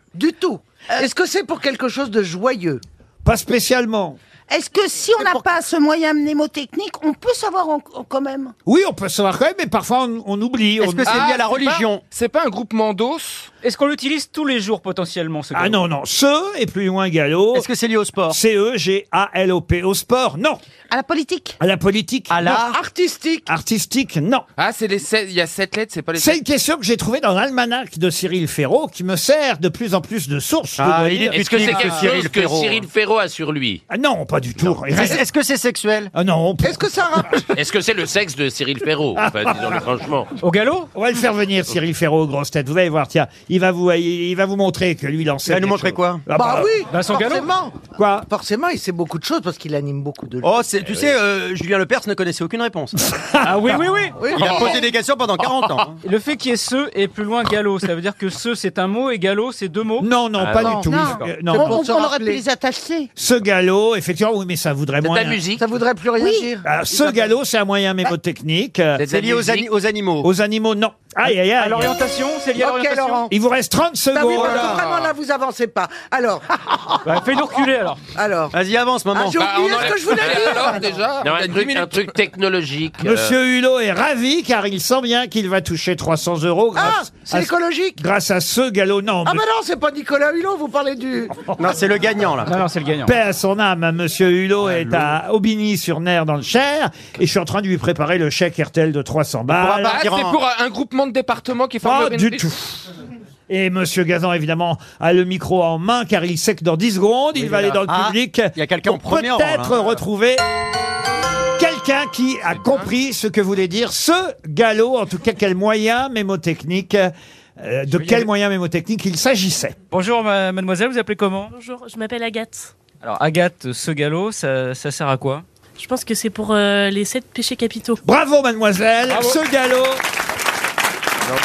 Du tout. Est-ce que c'est pour quelque chose de joyeux Pas spécialement. Est-ce que si on n'a pas ce moyen mnémotechnique, on peut savoir en- en- quand même Oui, on peut savoir quand même, mais parfois on, on oublie. Est-ce on- Ah, que c'est lié à la religion pas- C'est pas un groupement d'os Est-ce qu'on l'utilise tous les jours potentiellement ce Ah galop non, non. Ce, et plus loin galop. E Est-ce que c'est lié au sport C-E-G-A-L-O-P. Au sport, non. À la politique À la politique, À non. l'art Artistique Artistique, non. Ah, c'est les sept- il y a sept lettres, c'est pas les C'est sept une question que j'ai trouvée dans l'almanach de Cyril Ferraud qui me sert de plus en plus de source. je Ah, dois il dire. est- Est-ce que c'est Utile que quelque Cyril chose que Ferraud. Cyril Ferraud a sur lui Ah non, pas du tout. Il reste- Est-ce est-ce que c'est sexuel Ah non, on, peut- Est-ce que ça rapproche Est-ce que c'est le sexe de Cyril Ferraud Enfin, disons-le franchement. Au galop on va le faire venir, Cyril Ferraud, aux grosses têtes. Vous allez voir, tiens, il va vous, il va vous montrer que lui, il en sait. Il va nous des montrer choses. quoi Ah Bah oui, Vincent Gallo forcément. Quoi Forcément, il sait beaucoup de choses parce qu'il anime beaucoup de Oh, c'est- tu sais, euh, Julien Lepers ne connaissait aucune réponse. Ah oui oui oui. Oui. Il a posé des questions pendant 40 ans. hein. Le fait qu'il y ait ce et plus loin galop, ça veut dire que ce c'est un mot et galop c'est deux mots. Non, non, Ah, pas non. du tout. Non. Euh, On, non. pour se on aurait pu rappeler. les attacher. Ce galop, effectivement, oui, mais ça voudrait C'est moins. la musique. Ça voudrait plus rien Oui. dire. Ah, ce galop, c'est un moyen mémotechnique. Euh, C'est C'est lié aux, ani- aux animaux. Aux animaux, non. Aïe, aïe, À aïe. l'orientation, c'est lié à Ok l'orientation. Laurent. Il vous reste 30 T'as vu, secondes. parce que bah, vraiment là vous avancez pas. Alors, Bah, fais-nous reculer alors. alors. Vas-y, avance, Ah, maman. j'ai Bah, oublié on ce enlève- que je voulais Et dire. alors, déjà Non, on a un, dix truc, minutes. un truc technologique. euh, Monsieur Hulot est ravi car il sent bien qu'il va toucher 300 euros Ah, grâce, c'est à, écologique. grâce à ce galop. Non, Ah monsieur- bah non, c'est pas Nicolas Hulot, vous parlez du... Non, c'est le gagnant, là. Non non, c'est le gagnant. Paix à son âme, hein. Monsieur Hulot est à Aubigny-sur-Ner dans le Cher, et je suis en train de lui préparer le chèque RTL de 300 balles. Ah, c'est Iran. pour un, un groupement de départements qui forme Pas le du BNP. tout. Et Monsieur Gazan, évidemment, a le micro en main car il sait que dans 10 secondes, il va aller dans le Ah, public. il y a quelqu'un pour en premier hein. rang, hein. Peut-être là. retrouver quelqu'un qui Eh ben. a compris ce que voulait dire ce galop, en tout cas quel moyen mémotechnique, euh, de quel moyen mémotechnique il s'agissait. Bonjour ma- mademoiselle, vous appelez comment Bonjour, je m'appelle Agathe. Alors Agathe, ce galop, ça, ça sert à quoi Je pense que c'est pour euh, les sept péchés capitaux. Bravo, mademoiselle. Ce galop.